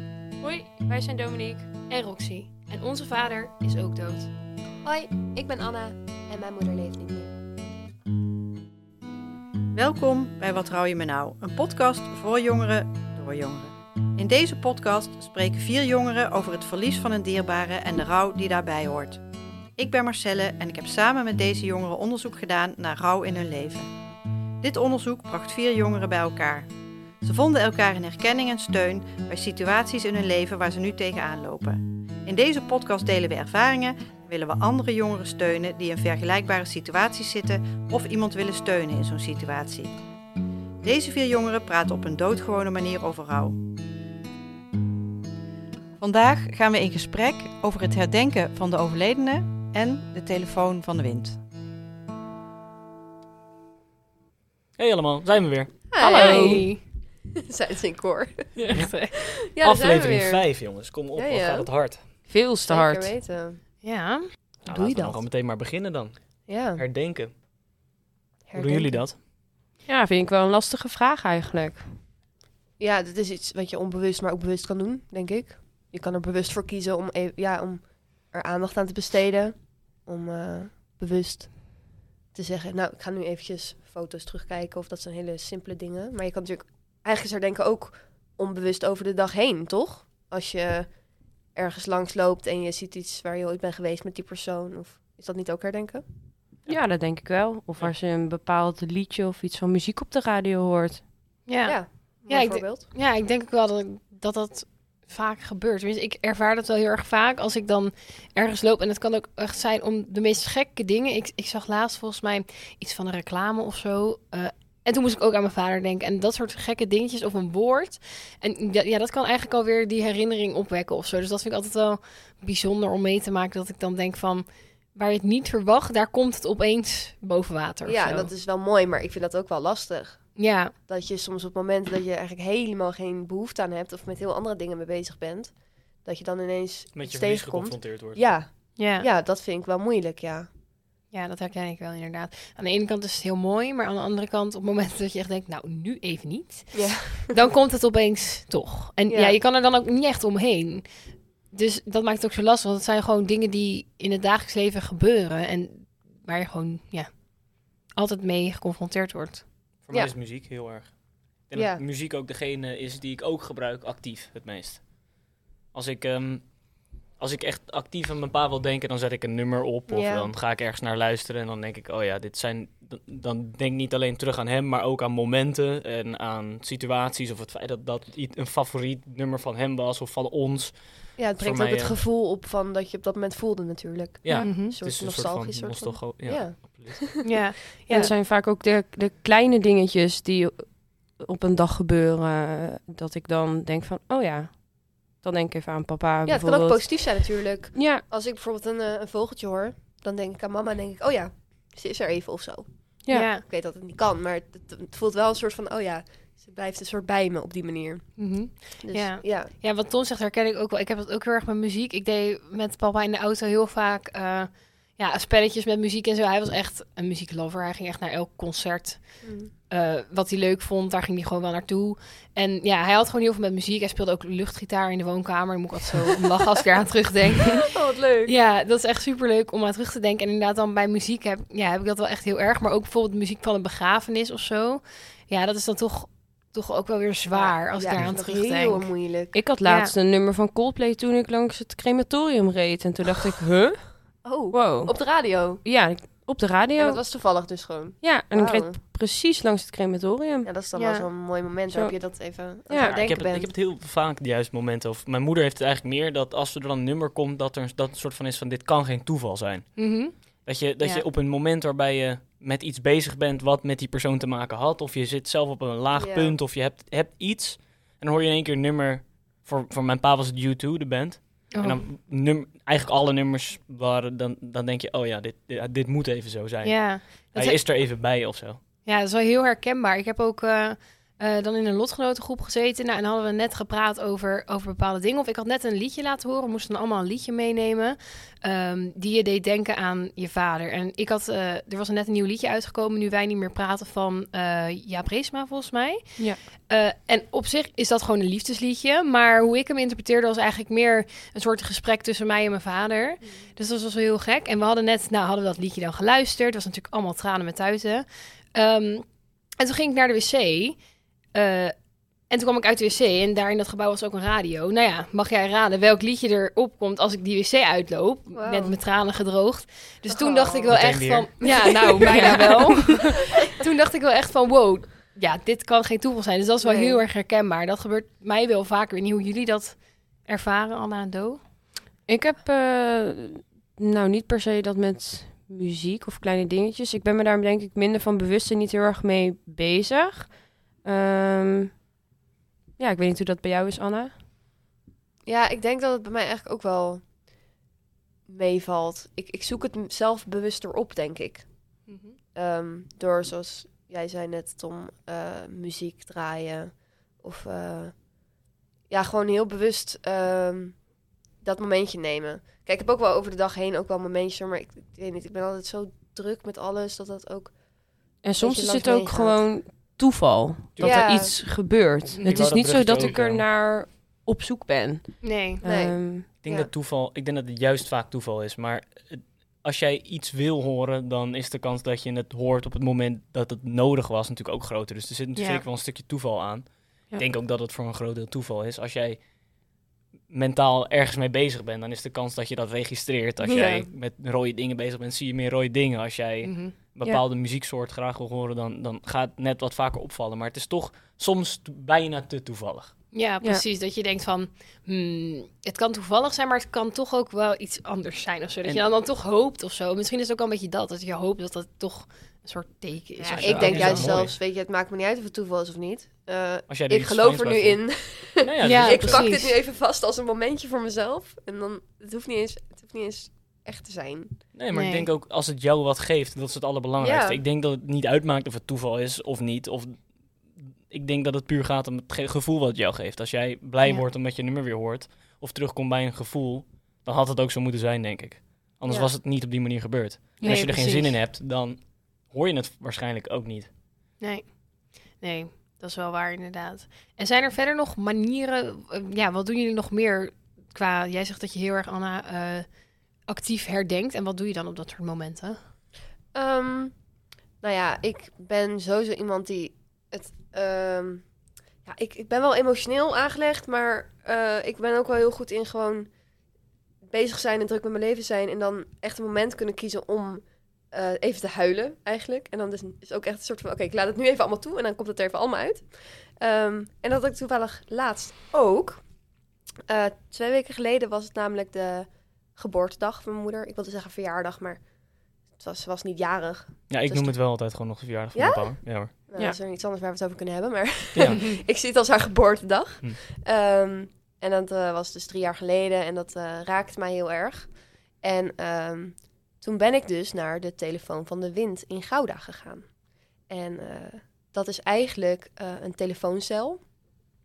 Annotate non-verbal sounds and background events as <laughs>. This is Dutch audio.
Hoi, wij zijn Dominique en Roxy. En onze vader is ook dood. Hoi, ik ben Anna en mijn moeder leeft niet meer. Welkom bij Wat Rouw je me nou? Een podcast voor jongeren door jongeren. In deze podcast spreken vier jongeren over het verlies van een dierbare en de rouw die daarbij hoort. Ik ben Marcelle en ik heb samen met deze jongeren onderzoek gedaan naar rouw in hun leven. Dit onderzoek bracht vier jongeren bij elkaar. Ze vonden elkaar in herkenning en steun bij situaties in hun leven waar ze nu tegenaan lopen. In deze podcast delen we ervaringen en willen we andere jongeren steunen die in vergelijkbare situaties zitten of iemand willen steunen in zo'n situatie. Deze vier jongeren praten op een doodgewone manier over rouw. Vandaag gaan we in gesprek over het herdenken van de overledene en de telefoon van de wind. Hey allemaal, zijn we weer. Hallo. <laughs> Zijn ze in koor? Ja, <laughs> Aflevering weer. 5 jongens, kom op, Ja, gaat het hard. Veel te hard. weten. Ja. Nou, doe je laten we dan dat? gewoon meteen maar beginnen dan. Ja. Herdenken. Hoe doen jullie dat? Ja, vind ik wel een lastige vraag eigenlijk. Ja, dit is iets wat je onbewust, maar ook bewust kan doen, denk ik. Je kan er bewust voor kiezen om, e- ja, om er aandacht aan te besteden. Om eh, bewust te zeggen, nou, ik ga nu eventjes foto's terugkijken. Of dat zijn hele simpele dingen. Maar je kan natuurlijk, eigenlijk is herdenken ook onbewust over de dag heen, toch? Als je ergens langs loopt en je ziet iets waar je ooit bent geweest met die persoon. Of is dat niet ook herdenken? Ja, dat denk ik wel. Of als je een bepaald liedje of iets van muziek op de radio hoort. Ja, ja. Ja, Ja, ik voorbeeld. ik denk ook wel dat, ik- dat dat vaak gebeurt. Tenminste, ik ervaar dat wel heel erg vaak als ik dan ergens loop. En het kan ook echt zijn om de meest gekke dingen. Ik, ik zag laatst volgens mij iets van een reclame of zo. eh, en toen moest ik ook aan mijn vader denken. En dat soort gekke dingetjes of een woord. En ja, ja, dat kan eigenlijk alweer die herinnering opwekken of zo. Dus dat vind ik altijd wel bijzonder om mee te maken. Dat ik dan denk van, waar je het niet verwacht, daar komt het opeens boven water. Ja, dat is wel mooi, maar ik vind dat ook wel lastig. Ja, Dat je soms op momenten dat je eigenlijk helemaal geen behoefte aan hebt of met heel andere dingen mee bezig bent, dat je dan ineens Met iets je tegenkomt. geconfronteerd wordt. Ja, ja. ja, dat vind ik wel moeilijk, ja. Ja, dat herken ik wel inderdaad. Aan de ene kant is het heel mooi, maar aan de andere kant, op het moment dat je echt denkt, nou, nu even niet, Ja, dan komt het opeens toch. En ja. Ja. je kan er dan ook niet echt omheen. Dus dat maakt het ook zo lastig, want het zijn gewoon dingen die in het dagelijks leven gebeuren en waar je gewoon, ja, altijd mee geconfronteerd wordt. Voor mij is muziek heel erg. Ik denk Ja. dat muziek ook degene is die ik ook gebruik actief het meest. Als ik, ehm, als ik echt actief aan mijn pa wil denken, dan zet ik een nummer op. Of dan ga ik ergens naar luisteren en dan denk ik, oh ja, dit zijn... Dan denk ik niet alleen terug aan hem, maar ook aan momenten en aan situaties. Of het feit dat dat iets- een favoriet nummer van hem was of van ons. ja het brengt ook het eh, gevoel op van dat je op dat moment voelde natuurlijk. Ja, Mhm. Een het soort is een soort nostalgisch van soort van. <laughs> Ja, Ja. Ja, Ja, het zijn vaak ook de, de kleine dingetjes die op een dag gebeuren. Dat ik dan denk van, oh ja, dan denk ik even aan papa Ja, het kan ook positief zijn natuurlijk. Ja, Als ik bijvoorbeeld een, eh, een vogeltje hoor, dan denk ik aan mama en denk ik, oh ja, ze is er even of zo. Ja. ja. Ik weet dat het niet kan, maar het, het- het voelt wel een soort van, oh ja, ze blijft een soort bij me op die manier. Mhm. Dus Ja. ja, Ja, wat Tom zegt, herken ik ook wel. Ik heb dat ook heel erg met muziek. Ik deed met papa in de auto heel vaak eh, ja, spelletjes met muziek en zo. Hij was echt een muzieklover. Hij ging echt naar elk concert Mm. Eh, wat hij leuk vond. Daar ging hij gewoon wel naartoe. En ja, hij had gewoon heel veel met muziek. Hij speelde ook luchtgitaar in de woonkamer. Daar moet ik altijd zo om <laughs> lachen als ik eraan terugdenk. <laughs> Oh, wat leuk. Ja, dat is echt super leuk om aan terug te denken. En inderdaad, dan bij muziek heb, ja, heb ik dat wel echt heel erg. Maar ook bijvoorbeeld muziek van een begrafenis of zo. Ja, dat is dan toch, toch ook wel weer zwaar als ja, ik daaraan terugdenk. heel moeilijk. ik had laatst een nummer van Coldplay toen ik langs het crematorium reed. En toen dacht ik, huh? Oh, Wow. op de radio. Ja, ik- op de Ja, radio. dat was toevallig dus gewoon. Ja, en ik reed precies langs het crematorium. Ja, dat is dan Ja. wel zo'n mooi moment Zo. waarop je dat even Ja, ik, heb het, ik heb het heel vaak de juiste momenten. Of mijn moeder heeft het eigenlijk meer dat als er dan een nummer komt, dat er dat een soort van is van dit kan geen toeval zijn. Mhm. Dat je, dat Ja. je op een moment waarbij je met iets bezig bent wat met die persoon te maken had, of je zit zelf op een laag Ja. punt, of je hebt, hebt iets, en dan hoor je in één keer een nummer. Voor, voor mijn pa was het U2, de band. Oh. En dan num, eigenlijk alle nummers waren, dan, dan denk je, oh ja, dit, dit, dit moet even zo zijn. Ja, Hij is er even bij of zo. ja, dat is wel heel herkenbaar. Ik heb ook eh, eh, dan in een lotgenotengroep gezeten. Nou, en hadden we net gepraat over, over bepaalde dingen. Of ik had net een liedje laten horen. We moesten allemaal een liedje meenemen. ehm, die je deed denken aan je vader. En ik had, eh, er was net een nieuw liedje uitgekomen. Nu wij niet meer praten van eh Jaap Reesma, volgens mij. Ja. En op zich is dat gewoon een liefdesliedje. Maar hoe ik hem interpreteerde was eigenlijk meer een soort gesprek tussen mij en mijn vader. Dus dat was wel heel gek. En we hadden net, nou hadden we dat liedje dan geluisterd. Het was natuurlijk allemaal tranen met tuiten. Ehm, en toen ging ik naar de wc. Eh, en toen kwam ik uit de wc en daar in dat gebouw was ook een radio. Nou ja, mag jij raden welk liedje erop komt als ik die wc uitloop? Met mijn tranen gedroogd. Dus toen Oh. dacht ik wel echt weer. van... Ja, nou, <laughs> bijna wel. <laughs> toen dacht ik wel echt van, wow, ja, dit kan geen toeval zijn. Dus dat is wel Nee. heel erg herkenbaar. Dat gebeurt mij wel vaker. Ik weet niet hoe jullie dat ervaren, Anna en Do. Ik heb eh, nou niet per se dat met muziek of kleine dingetjes. Ik ben me daar denk ik minder van bewust en niet heel erg mee bezig. Ehm, ja, ik weet niet hoe dat bij jou is, Anna. Ja, ik denk dat het bij mij eigenlijk ook wel meevalt. Ik, ik zoek het zelf bewuster op, denk ik. Ehm, door, zoals jij zei net, Tom, eh, muziek draaien. Of eh, ja, gewoon heel bewust ehm, dat momentje nemen. Kijk, ik heb ook wel over de dag heen ook wel momentjes, maar ik, ik weet niet, ik ben altijd zo druk met alles dat dat ook... En soms is het ook gewoon toeval dat Ja. er iets gebeurt. Ik het is niet zo dat ik er naar op zoek ben. Nee. Nee. Ehm, Ik denk Ja. dat toeval, ik denk dat het juist vaak toeval is. Maar als jij iets wil horen, dan is de kans dat je het hoort op het moment dat het nodig was natuurlijk ook groter. Dus er zit natuurlijk Ja. zeker wel een stukje toeval aan. Ja. Ik denk ook dat het voor een groot deel toeval is. Als jij mentaal ergens mee bezig bent, dan is de kans dat je dat registreert. Als Ja. jij met rode dingen bezig bent, zie je meer rode dingen. Als jij Mhm. Bepaalde muzieksoort graag wil horen, dan, dan gaat het net wat vaker opvallen. Maar het is toch soms bijna te toevallig. Ja, precies. Dat je denkt van, hmm, het kan toevallig zijn, maar het kan toch ook wel iets anders zijn of zo. Dat En- je dan, dan toch hoopt of zo. Misschien is het ook wel een beetje dat, dat je hoopt dat het toch een soort teken is. Ja, ik denk is juist zelfs, weet je, het maakt me niet uit of het toeval is of niet. Eh, Als jij ik geloof er nu in. Nou ja, Ja, <laughs> ik pak dit nu even vast als een momentje voor mezelf. En dan, het hoeft niet eens, het hoeft niet eens echt te zijn. Nee, maar Nee. ik denk ook als het jou wat geeft, dat is het allerbelangrijkste. Ja. Ik denk dat het niet uitmaakt of het toeval is of niet. Of ik denk dat het puur gaat om het ge- gevoel wat het jou geeft. Als jij blij Ja. wordt omdat je nummer weer hoort, of terugkomt bij een gevoel, dan had het ook zo moeten zijn, denk ik. Anders Ja. was het niet op die manier gebeurd. Nee, als je er geen zin in hebt, dan hoor je het waarschijnlijk ook niet. Nee. nee, dat is wel waar inderdaad. En zijn er verder nog manieren, eh, ja, wat doen jullie nog meer qua, jij zegt dat je heel erg, Anna, eh, actief herdenkt. En wat doe je dan op dat soort momenten? Ehm, nou ja, ik ben sowieso iemand die het. ehm, ja, ik, ik ben wel emotioneel aangelegd, maar eh, ik ben ook wel heel goed in gewoon bezig zijn en druk met mijn leven zijn. En dan echt een moment kunnen kiezen om eh, even te huilen, eigenlijk. En dan dus is ook echt een soort van: oké, ik laat het nu even allemaal toe en dan komt het er even allemaal uit. Ehm, en dat ik toevallig laatst ook. Eh, twee weken geleden was het namelijk de geboortedag van mijn moeder. Ik wilde zeggen verjaardag, maar het was, ze was niet jarig. Ja, ik Dus noem het wel altijd gewoon nog de verjaardag van Ja? mijn papa. Ja hoor. Nou, Ja. is er iets anders waar we het over kunnen hebben, maar <laughs> Ja. <laughs> ik zie het als haar geboortedag. Hm. Ehm, en dat eh, was dus drie jaar geleden en dat eh raakte mij heel erg. En ehm, toen ben ik dus naar de telefoon van de wind in Gouda gegaan. En eh, dat is eigenlijk eh, een telefooncel.